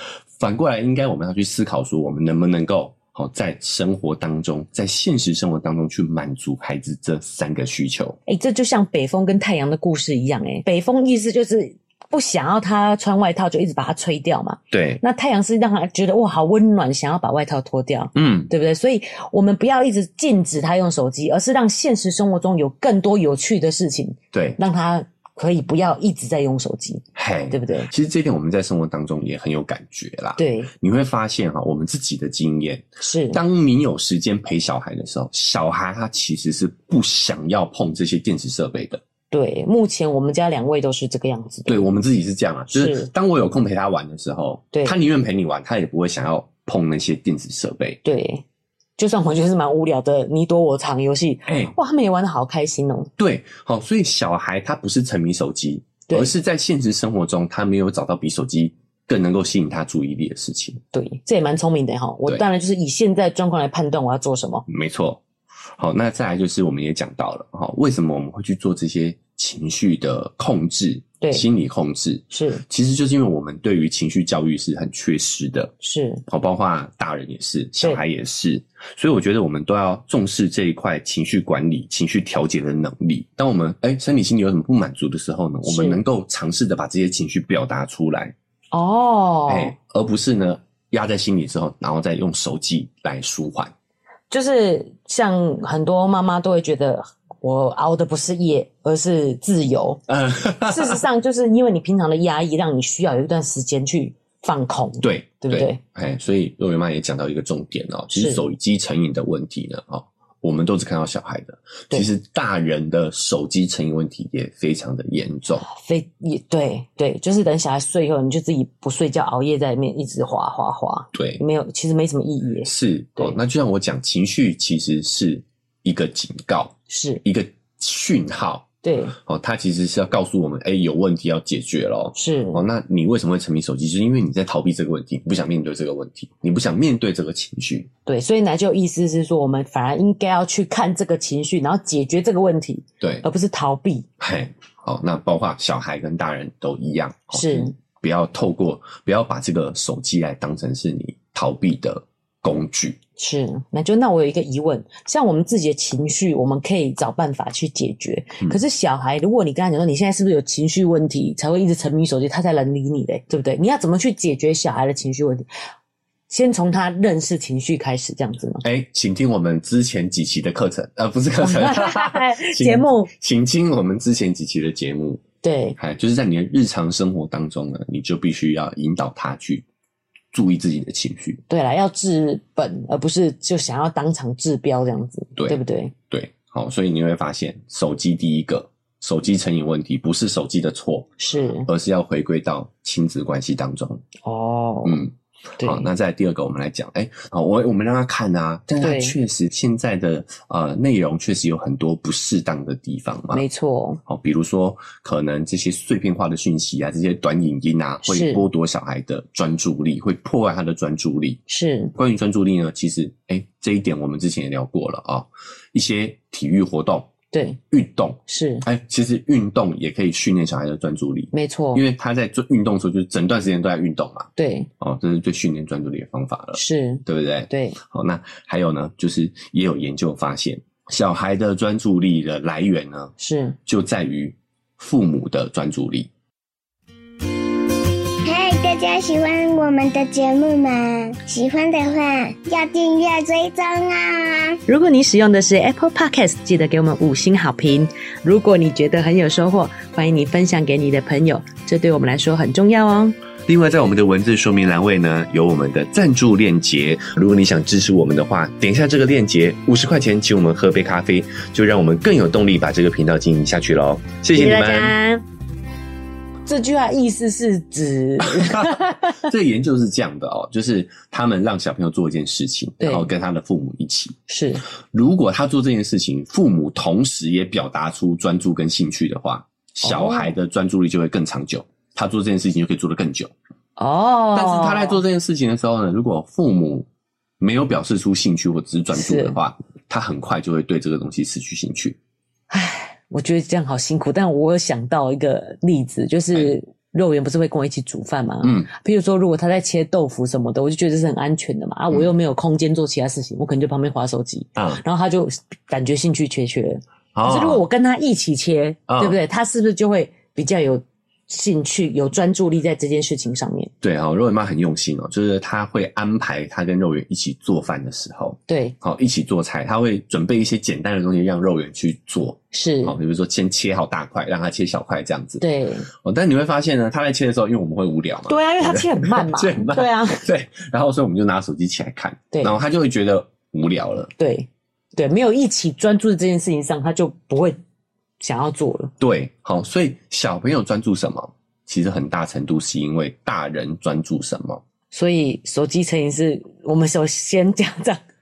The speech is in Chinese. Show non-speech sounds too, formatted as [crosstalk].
反过来，应该我们要去思考说，我们能不能够好、哦、在生活当中，在现实生活当中去满足孩子这三个需求。哎、这就像北风跟太阳的故事一样、哎，北风意思就是不想要他穿外套，就一直把它吹掉嘛。对，那太阳是让他觉得哇好温暖，想要把外套脱掉。嗯，对不对？所以我们不要一直禁止他用手机，而是让现实生活中有更多有趣的事情，对，让他可以不要一直在用手机，嘿，对不对？其实这一点我们在生活当中也很有感觉啦。对，你会发现哈，我们自己的经验，是，当你有时间陪小孩的时候，小孩他其实是不想要碰这些电子设备的。对。目前我们家两位都是这个样子的，对我们自己是这样啊，就是是当我有空陪他玩的时候，对他宁愿陪你玩，他也不会想要碰那些电子设备。对。就算我就是蛮无聊的你躲我藏游戏，哎、哇，他们也玩的好开心哦。对，好，所以小孩他不是沉迷手机，对而是在现实生活中，他没有找到比手机更能够吸引他注意力的事情。对，这也蛮聪明的哈。我对当然就是以现在状况来判断我要做什么。没错。好，那再来就是我们也讲到了哈、为什么我们会去做这些情绪的控制，对心理控制，是其实就是因为我们对于情绪教育是很缺失的，是，好，包括大人也是，小孩也是，所以我觉得我们都要重视这一块情绪管理、情绪调节的能力。当我们哎生理心理有什么不满足的时候呢，我是们能够尝试的把这些情绪表达出来，哦，哎、而不是呢压在心里之后，然后再用手机来舒缓。就是像很多妈妈都会觉得我熬的不是夜，而是自由。嗯， [laughs] 事实上，就是因为你平常的压抑，让你需要有一段时间去放空。对对不对？哎，所以肉圆妈也讲到一个重点哦，其实是手机成瘾的问题呢，哦，我们都只看到小孩的，对其实大人的手机成瘾问题也非常的严重。非也对对，就是等小孩睡以后，你就自己不睡觉，熬夜在里面一直滑滑滑，对，没有，其实没什么意义耶。是哦嗯对。那就像我讲，情绪其实是一个警告，是，一个讯号对，哦，它其实是要告诉我们，哎，有问题要解决咯。是，哦，那你为什么会沉迷手机？就是因为你在逃避这个问题，你不想面对这个问题，你不想面对这个情绪。对，所以奶就意思是说，我们反而应该要去看这个情绪，然后解决这个问题，对，而不是逃避。嘿，好、那包括小孩跟大人都一样，哦是不要透过不要把这个手机来当成是你逃避的工具。是，那就那我有一个疑问，像我们自己的情绪，我们可以找办法去解决。嗯可是小孩，如果你跟他讲说你现在是不是有情绪问题，才会一直沉迷手机，他才能理你嘞，对不对？你要怎么去解决小孩的情绪问题？先从他认识情绪开始，这样子 [laughs] 吗？，哎，请听我们之前几期的课程，呃，不是课程 [laughs] 请节目请听我们之前几期的节目，对，哎，就是在你的日常生活当中呢，你就必须要引导他去注意自己的情绪。对啦，要治本，而不是就想要当场治标这样子，对不对？对，好，所以你会发现，手机第一个，手机成瘾问题不是手机的错，是而是要回归到亲子关系当中。哦，嗯，对，好，那再来第二个，我们来讲，哎、好，我我们让他看啊，但是他对确实现在的呃内容确实有很多不适当的地方嘛。没错，好，比如说可能这些碎片化的讯息啊，这些短影音啊，会是剥夺小孩的专注力，会破坏他的专注力。是关于专注力呢，其实哎、这一点我们之前也聊过了啊、一些体育活动、对，运动，是哎、其实运动也可以训练小孩的专注力，没错因，为他在做运动的时候，就是整段时间都在运动嘛。对，哦，这是最训练专注力的方法了。是，对不对？对，好，那还有呢，就是也有研究发现，小孩的专注力的来源呢，是。就在于父母的专注力。嗨，大家喜欢我们的节目吗？喜欢的话要订阅追踪啊！如果你使用的是 Apple Podcast，记得给我们五星好评。如果你觉得很有收获，欢迎你分享给你的朋友，这对我们来说很重要哦。另外，在我们的文字说明栏位呢，有我们的赞助链接。如果你想支持我们的话，点一下这个链接，五十块钱请我们喝杯咖啡，就让我们更有动力把这个频道经营下去喽。谢谢你们。家。这句话意思是 [laughs] 指 [laughs] 这个研究是这样的哦，就是他们让小朋友做一件事情，对然后跟他的父母一起，是如果他做这件事情，父母同时也表达出专注跟兴趣的话，哦小孩的专注力就会更长久。他做这件事情就可以做得更久。哦，但是他在做这件事情的时候呢，如果父母没有表示出兴趣或只是专注的话，他很快就会对这个东西失去兴趣。我觉得这样好辛苦，但我有想到一个例子，就是肉圆不是会跟我一起煮饭吗？哎嗯，比如说，如果他在切豆腐什么的，我就觉得这是很安全的嘛。啊，嗯我又没有空间做其他事情，我可能就旁边划手机，啊，然后他就感觉兴趣缺缺了。可可是如果我跟他一起切，哦对不对？他是不是就会比较有兴趣、有专注力在这件事情上面？对哦，肉圆妈很用心哦，就是她会安排她跟肉圆一起做饭的时候，对，好、一起做菜，她会准备一些简单的东西让肉圆去做，是，好、比如说先切好大块，让他切小块这样子。对，哦，但你会发现呢，他在切的时候，因为我们会无聊嘛，对啊，因为他切很慢嘛， [laughs] 切很慢对啊，对，然后所以我们就拿手机起来看，对然后他就会觉得无聊了，对，对，没有一起专注在这件事情上，他就不会想要做了。对，好，所以小朋友专注什么，其实很大程度是因为大人专注什么，所以手机成瘾是我们首先家长